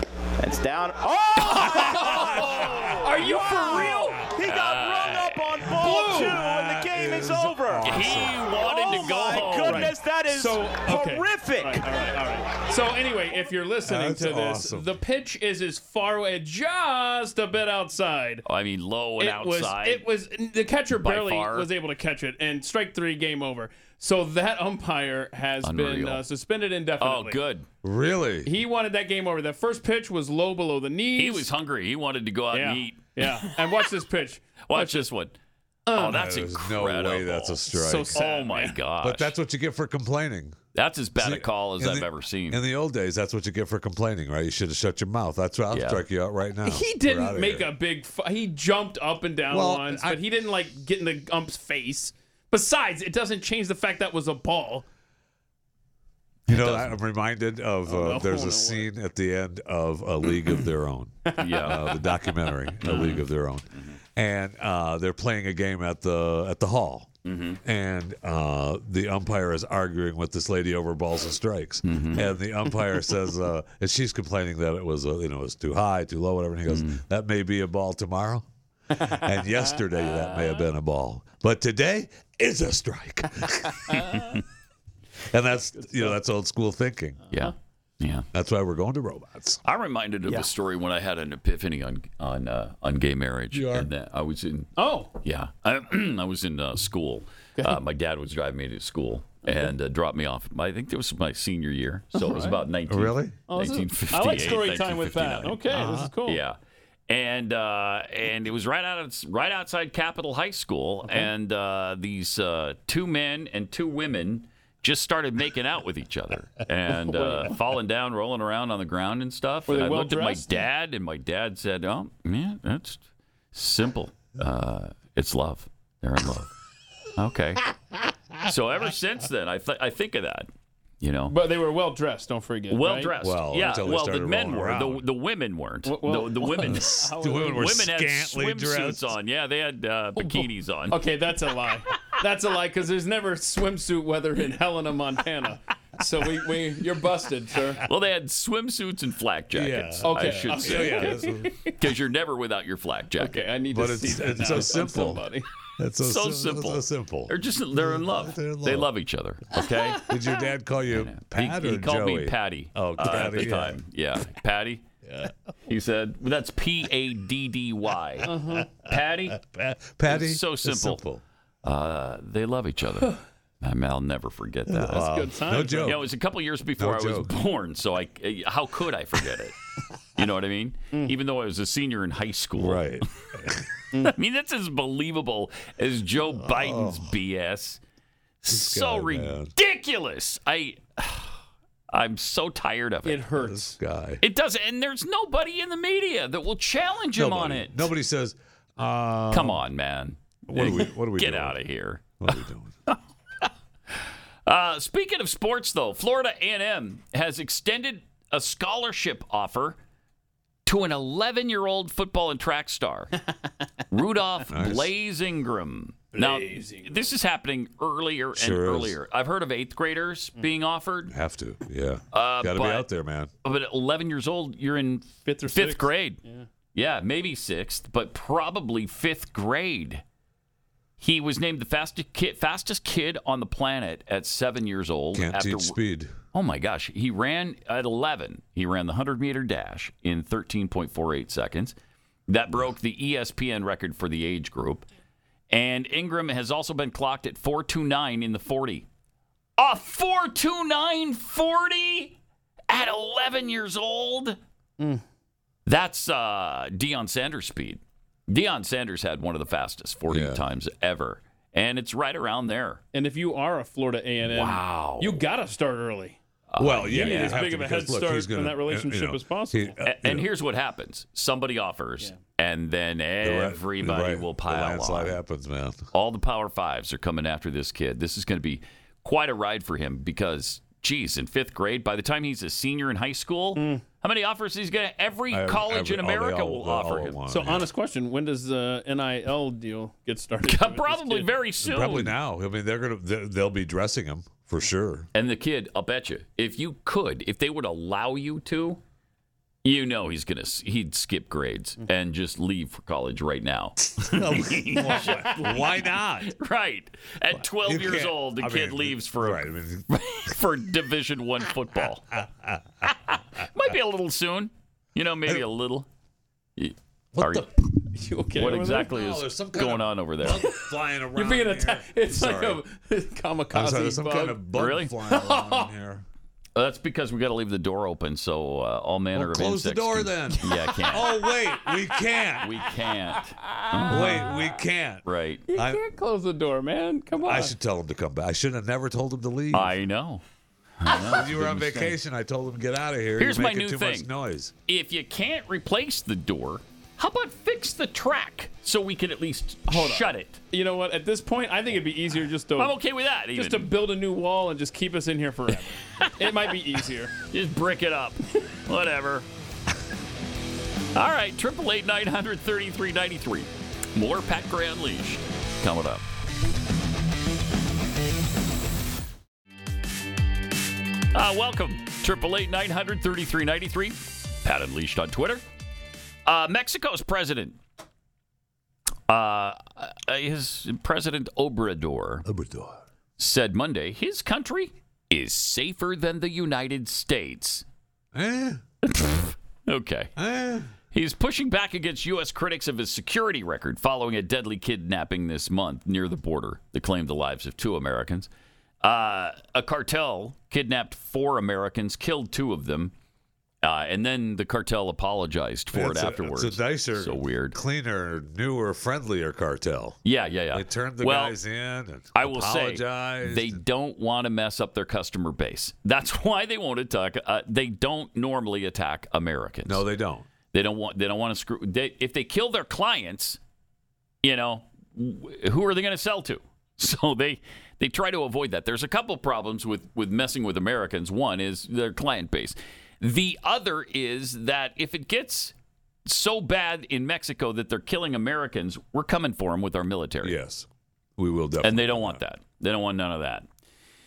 It's down. Oh! Are you for real? He got run up on ball two, and the game is, over. He wanted oh to go my home. goodness, that is So, okay. horrific. All right, all right, all right. So anyway, if you're listening That's to this, awesome. the pitch is as far away, just a bit outside. Oh, I mean, low and it outside. was it was the catcher by barely far. was able to catch it, and strike three, game over. So that umpire has been Unreal. uh, suspended oh, indefinitely. good. Really? He wanted that game over. That first pitch was low below the knees. He was hungry. He wanted to go out yeah. and eat. Yeah, and watch this pitch. Watch this one. Oh, that's There's incredible. no way that's a strike. So sad, oh my gosh. But that's what you get for complaining. That's as bad a call as in I've the- ever seen. In the old days, that's what you get for complaining, right? You should have shut your mouth. That's what I'll Yeah. strike you out right now. He Oh, We're didn't outta make here. a big. F- he jumped up and down Well, once, I- but he didn't like get in the ump's face. Besides, it doesn't change the fact that was a ball. You know, I'm reminded of uh, Oh, no, there's no a scene at the end of A League of Their Own. Yeah. uh, the documentary A Mm-hmm. League of Their Own, and uh, they're playing a game at the at the hall, Mm-hmm. and uh, the umpire is arguing with this lady over balls and strikes, Mm-hmm. and the umpire says, uh, and she's complaining that it was uh, you know it was too high, too low, whatever, and he goes, Mm-hmm. that may be a ball tomorrow. and yesterday that may have been a ball, but today is a strike. And that's you know that's old school thinking. Yeah, yeah. That's why we're going to robots. I'm reminded of Yeah. a story when I had an epiphany on on uh, on gay marriage. You are? And that I was in Oh, yeah, I, I was in uh, school. Uh, my dad was driving me to school and uh, dropped me off. I think it was my senior year, so it was about 19. Really? Oh, this is- 1958, I like story time with that. 1959. Okay, this is cool. Yeah. And uh, and it was right out of, right outside Capitol High School, and uh, these uh, two men and two women just started making out with each other and uh, falling down, rolling around on the ground and stuff. Were and they I looked at my well-dressed? dad, and my dad said, "Oh, man, that's simple. Uh, it's love. They're in love." okay. So ever since then, I th- I think of that. You know, But they were well dressed. Don't forget. well right? dressed. Well, yeah. until they Well, the started men rolling were. The, around. the women weren't. well- the, the women. How The women were women had scantily swimsuits dressed. on. Yeah, they had uh, bikinis on. Okay, that's a lie. That's a lie because there's never swimsuit weather in Helena, Montana. So we, we you're busted, sir. Well, they had swimsuits and flak jackets. Yeah. Okay. I should Okay. say. yeah, that's- Because you're never without your flak jacket. Okay, I need But to it's- see that it's now so on simple. somebody. that's So sim- simple. That's so simple. They're just they're in love. They're in They love. love each other. Okay. Did your dad call you he, Pat he or called Joey? me Patty. Oh, uh, at Patty, the yeah. time. Yeah, Patty. Yeah. He said well, that's P A D D Y. Patty. Pa- Patty. It's so is simple. Uh, they love each other. I mean, I'll never forget that. Wow. good time. uh, No You joke. know, it was a couple years before No I was joke. born, so I how could I forget it? You know what I mean? Even though I was a senior in high school, Mm. right. I mean, that's as believable as Joe Biden's BS. So Oh. guy, man. ridiculous. I, I'm so tired of It it. hurts. Guy. It does, and there's nobody in the media that will challenge him on Nobody- it. Nobody says. Uh, Come on, man. What are we? What are we Get doing? out of here. What are we doing? Uh, speaking of sports, though, Florida A&M has extended a scholarship offer to an 11-year-old football and track star, Rudolph Blaze Ingram. Now, this is happening earlier and Sure is. earlier. I've heard of eighth graders Mm. being offered, Have to. Yeah. Uh, Got to be but- out there, man. but at 11 years old, you're in Fifth or fifth sixth. grade. Yeah. maybe sixth, but probably fifth grade. He was named the fastest kid, fastest kid on the planet at seven years old. Can't teach speed. Oh my gosh, he ran at 11. He ran the 100 meter dash in 13.48 seconds. That broke the E ESPN record for the age group. And Ingram has also been clocked at 429 in the 40. A 429 40 at 11 years old? That's uh, Deion Sanders' speed. Deion Sanders had one of the fastest 40 times ever, and it's right around there. And if you are a Florida A&M, Wow. you gotta start early. Well, you Uh, yeah, need you as have big to of a because, head look, start he's gonna- in that uh, you relationship know, as possible. he- uh, A- and here's what happens: somebody offers, and then ra- everybody the ra- will the pile on. landslide happens, man. All the Power Fives are coming after this kid. This is going to be quite a ride for him because, geez, in fifth grade, by the time he's a senior in high school, Mm. how many offers he's going to? Every Every- college in every- oh, they America all- will they all offer want him. So, honest question: When does uh, the NIL deal get started? probably very soon. Probably now. I mean, they're gonna they- they'll be dressing him for sure. And the kid, I'll bet you, if you could, if they would allow you to, you know he's gonna s- he'd skip grades and just leave for college right now. Why not? Right. At 12 You years can't- old, the I kid mean, leaves for right, I mean- for Division One football. Might be a little soon. You know, maybe a little. What, you okay over what there? exactly No, is there's some kind going of on over there? flying around. You're being here. attacked. It's I'm like sorry. a kamikaze I'm sorry, there's some bug. kind of bug Really? flying around here. That's because we got to leave the door open, so uh, all manner Well, of close the insects door can- then. Yeah, I can't. Oh wait, we can't. We can't. Wait, we can't. Oh. Right. You I- can't close the door, man. Come on. I should tell him to come back. I should have never told him to leave. I know. When you were on vacation, I told him get out of here. Here's You're my making new too thing. Much noise. If you can't replace the door, how about fix the track so we can at least Hold on. shut it? You know what? At this point, I think it'd be easier just to. I'm okay with that. Even. Just to build a new wall and just keep us in here forever. it might be easier. Just brick it up. Whatever. All right, triple eight nine hundred thirty three ninety three. More Pat Gray Unleashed coming up. Uh, welcome, triple eight nine hundred thirty three ninety three. Pat Unleashed on Twitter. Uh, Mexico's president, uh, his president Obrador, Obrador said Monday his country is safer than the United States. Eh. Okay. He's pushing back against U.S. critics of his security record following a deadly kidnapping this month near the border that claimed the lives of two Americans. Uh, a cartel kidnapped four Americans, killed two of them, uh, and then the cartel apologized for It's it a- afterwards. It's a nicer, So weird. cleaner, newer, friendlier cartel. yeah, yeah, yeah. They turned the guys in and I will say apologized they don't want to mess up their customer base. That's why they won't attack. Uh, they don't normally attack Americans. No, they don't. They don't want. They don't want to screw. They, if they kill their clients, you know, wh- who are they going to sell to? So they they try to avoid that. There's a couple problems with with messing with Americans. One is their client base. The other is that if it gets so bad in Mexico that they're killing Americans, we're coming for them with our military. Yes, we will definitely. And they don't want that. They don't want none of that.